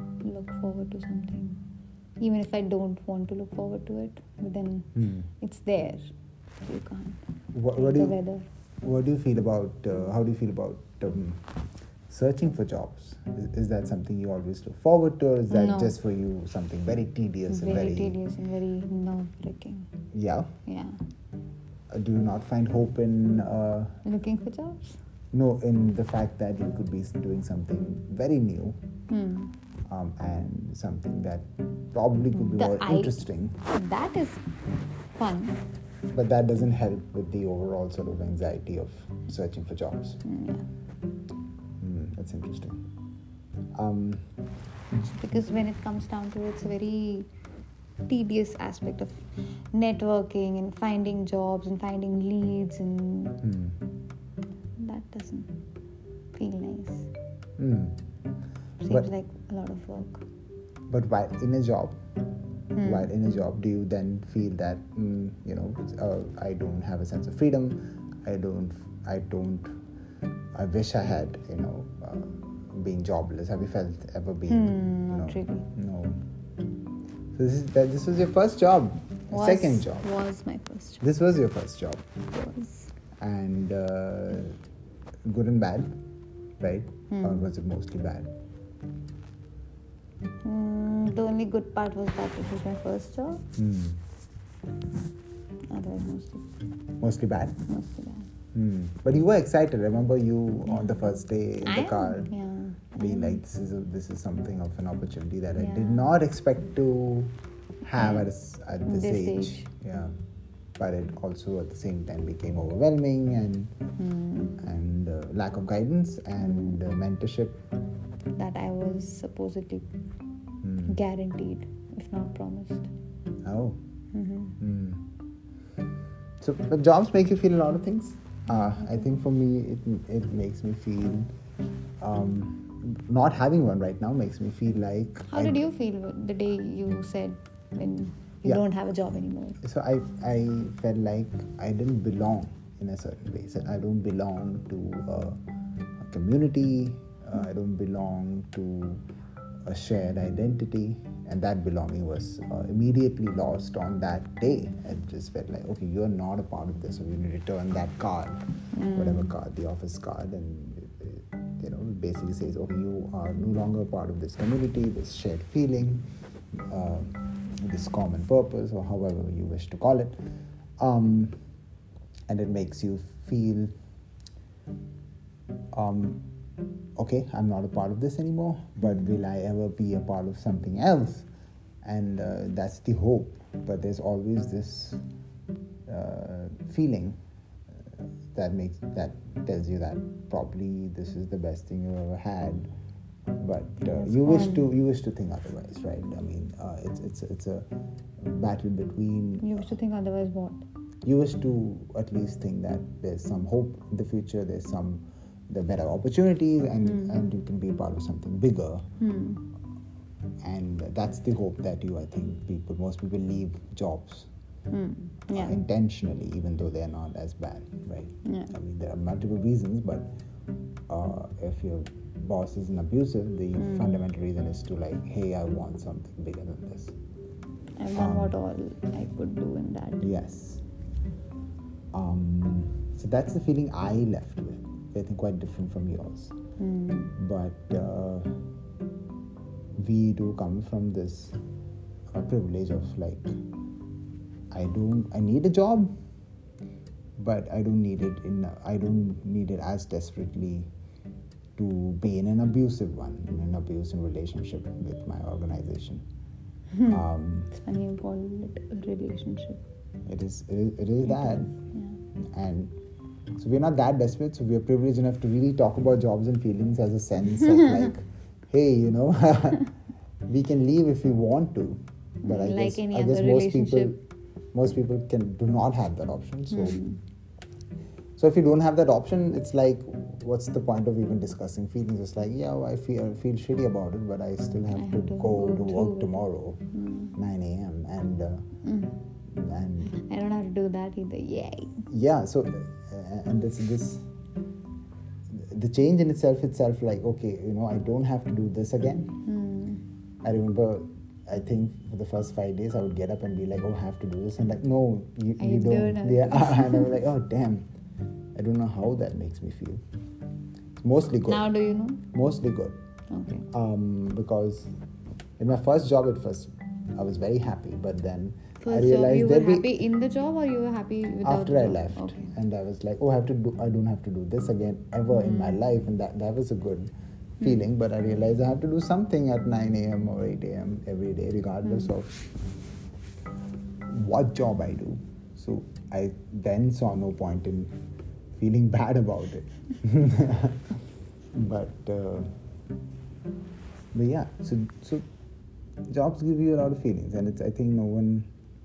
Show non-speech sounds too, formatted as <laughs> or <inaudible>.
look forward to something even if i don't want to look forward to it but then Mm. it's there you can't What, what do the you weather What do you feel about? Uh, how do you feel about um, searching for jobs? Is, is that something you always look forward to, or is that No. just for you something very tedious and very very? tedious and very nerve-wracking Yeah. yeah do you not find hope in? Uh, looking for jobs no, in the fact that you could be doing something very new hmm. um, and something that probably could be The more i- interesting, that is fun but that doesn't help with the overall sort of anxiety of searching for jobs. Mm, yeah. Mm, that's interesting. Um, because when it comes down to it, it's very tedious aspect of networking and finding jobs and finding leads and mm, that doesn't feel nice mm. seems But- like a lot of work But while in a job, Hmm. while in a job, do you then feel that mm, you know uh, I don't have a sense of freedom? I don't. I don't. I wish I had you know uh, being jobless. Have you felt ever being? Hmm, know, really. No. So this is that. This was your first job. was, Second job. was my first job This was your first job, was and uh, good and bad, right? Hmm. Or was it mostly bad? mm, the only good part was that it was my first job Hmm. otherwise mostly Mostly bad. mostly bad Hmm. But you were excited. Remember you on the first day in I the am, car, yeah being like, "This is a, this is something of an opportunity that I did not expect to have at, a at this, This age." age. Yeah, but it also at the same time became overwhelming and Hmm. and uh, lack of guidance and uh, mentorship. that I was supposedly Hmm. guaranteed, if not promised. Oh. hmm Hmm. So, but jobs make you feel a lot of things. Uh, I think for me, it it makes me feel um, not having one right now makes me feel like. How I- did you feel the day you said when you Yeah. don't have a job anymore? So I I felt like I didn't belong in a certain way. So I don't belong to a, a community. Uh, I don't belong to a shared identity, and that belonging was uh, immediately lost on that day. I just felt like, okay, you're not a part of this, so you need to return that card, whatever card, the office card, and it, it, you know, basically says, okay, you are no longer part of this community, this shared feeling, uh, this common purpose, or however you wish to call it, um, and it makes you feel. Um, okay, I'm not a part of this anymore, but will I ever be a part of something else? And uh, that's the hope. But there's always this uh, feeling uh, that makes that tells you that probably this is the best thing you've ever had. But uh, you wish to you wish to think otherwise, right? I mean, uh, it's it's it's a battle between You wish to think otherwise what? you wish to at least think that there's some hope in the future there's some the better opportunities and and you can be part of something bigger Hmm. and that's the hope that you i think people most people leave jobs Hmm. uh, intentionally even though they're not as bad right Yeah. i mean there are multiple reasons but uh, if your boss is an abusive the Hmm. fundamental reason is to like hey i want something bigger than this I've done Um, what all I could do in that. Yes. Um, so that's the feeling I left with. I think quite different from yours. Hmm. But uh, we do come from this uh, privilege of like, I don't, I need a job, but I don't need it in, I don't need it as desperately to be in an abusive one, in an abusive relationship with my organization. Um, It's funny you call it a relationship. it is, it is, it is that. Yeah. and so we're not that desperate so we're privileged enough to really talk about jobs and feelings as a sense of <laughs> like hey you know <laughs> we can leave if we want to but i Like guess any i guess most people most people can do not have that option so Hmm. so if you don't have that option it's like what's the point of even discussing feelings it's like yeah well, i feel I feel shitty about it but i still have, I to, have to go, go to work tomorrow Hmm. 9 a.m and uh, Mm. And I don't have to do that either. Yay. yeah so uh, and this this the change in itself itself like okay you know i don't have to do this again Hmm. i remember i think for the first five days i would get up and be like oh i have to do this and like no you, I you do don't yeah <laughs> and i was like oh <laughs> damn i don't know how that makes me feel it's mostly good Now do you know? mostly good Okay. um, because in my first job at first i was very happy but then i First job, realized you were happy in the job or you were happy without after I job? left, Okay. and I was like, oh, I have to do. I don't have to do this again ever in my hmm. life, and that that was a good hmm. feeling. But I realized I have to do something at 9 a.m. or 8 a.m. every day, regardless hmm. of what job I do. So I then saw no point in feeling <laughs> bad about it. <laughs> but uh, but yeah, so so jobs give you a lot of feelings, and it's I think no one.